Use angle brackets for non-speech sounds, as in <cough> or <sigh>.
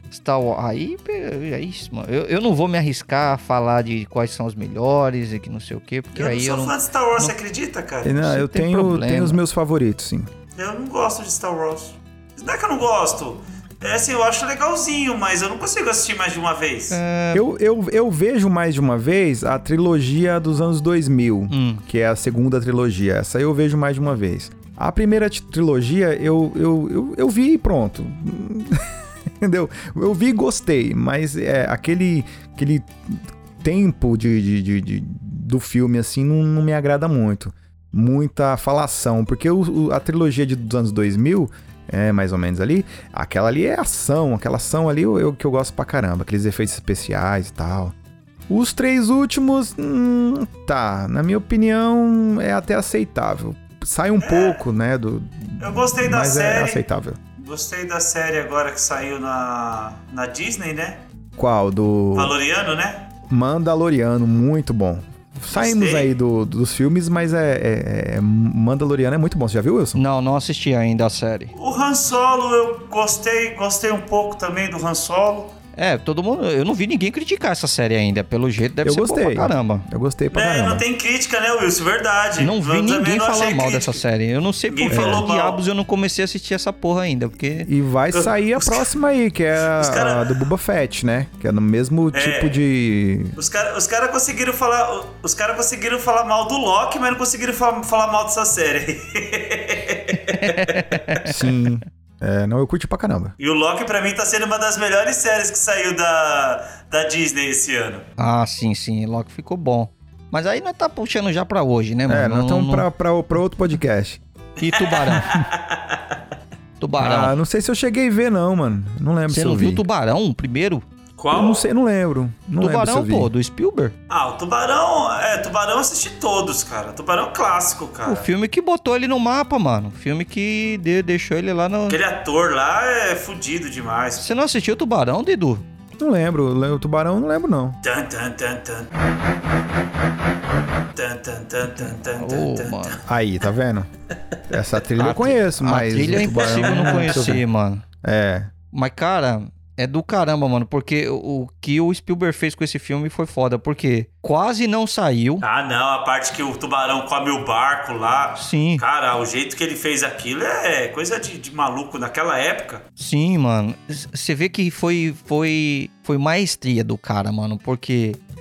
Star Wars. Aí, é isso, mano. Eu, eu não vou me arriscar a falar de quais são os melhores e que não sei o quê, porque Eu não aí sou eu não. fã de Star Wars, você acredita, cara? Não, Você eu tenho, tenho os meus favoritos, sim. Eu não gosto de Star Wars. Não é que eu não gosto. É assim, eu acho legalzinho, mas eu não consigo assistir mais de uma vez. É. Eu, eu, eu vejo mais de uma vez a trilogia dos anos 2000, Hum. que é a segunda trilogia. Essa eu vejo mais de uma vez. A primeira trilogia eu, eu, eu, eu vi e pronto. <laughs> Entendeu? Eu vi e gostei, mas é, aquele, aquele tempo de, de- de- de- do filme assim não, não me agrada muito. Muita falação, porque o- o- a trilogia de, dos anos 2000 é mais ou menos ali. Aquela ali é ação, aquela ação ali eu, eu- que eu gosto pra caramba, aqueles efeitos especiais e tal. Os três últimos, hum, tá, na minha opinião é até aceitável. Sai um pouco, né, do, Eu gostei da mas é série. aceitável. Gostei da série agora que saiu na, na Disney, né? Qual? Do Valoriano, né? Mandaloriano, muito bom. Saímos aí do- dos filmes, mas é, é- é- Mandaloriano é muito bom. Você já viu, Wilson? Não, não assisti ainda a série. O Han Solo eu gostei, gostei um pouco também do Han Solo. É, todo mundo. Eu não vi ninguém criticar essa série ainda. Pelo jeito, deve Eu ser gostei. boa pra caramba. Eu gostei pra É, caramba. não tem crítica, né, Wilson? Verdade. Não vi Eu ninguém não falar mal crítica. dessa série. Eu não sei por que diabos eu não comecei a assistir essa porra ainda, porque. E vai sair a os próxima aí, que é a, cara- a do Boba Fett, né? Que é no mesmo É. tipo de. Os caras os cara conseguiram falar. Os caras conseguiram falar mal do Loki, mas não conseguiram fa- falar mal dessa série. <laughs> Sim. É, não, eu curti pra caramba. e o Loki, pra mim, tá sendo uma das melhores séries que saiu da, da Disney esse ano. Ah, sim, sim. Loki ficou bom. Mas aí nós tá puxando já pra hoje, né, mano? É, nós Não- estamos não- pra, pra, pra outro podcast. E Tubarão? <laughs> tubarão. Ah, não sei se eu cheguei a ver, não, mano. Não lembro Você se não eu viu vi. Tubarão primeiro? Qual? Eu não sei, não lembro. Não lembro se Tubarão, eu vi. pô, do Spielberg. Ah, o Tubarão. É, Tubarão eu assisti todos, cara. Tubarão é clássico, cara. O filme que botou ele no mapa, mano. O filme que de- deixou ele lá no. Aquele ator lá é fudido demais. Você não assistiu Tubarão, Dedu? Não lembro. O Tubarão eu não lembro, não. Tan, tan, tan, tan. Mano. tan. Aí, tá vendo? Essa trilha <laughs> A eu conheço, mas. A trilha é impossível não conhecer, mano. É. Mas, cara, é do caramba, mano. Porque o, o que o Spielberg fez com esse filme foi foda. Porque quase não saiu. Ah, não, a parte que o tubarão come o barco lá. Sim, Cara, o jeito que ele fez aquilo é coisa de, de maluco naquela época. sim, mano. Você vê que foi, foi, foi maestria do cara, mano. Porque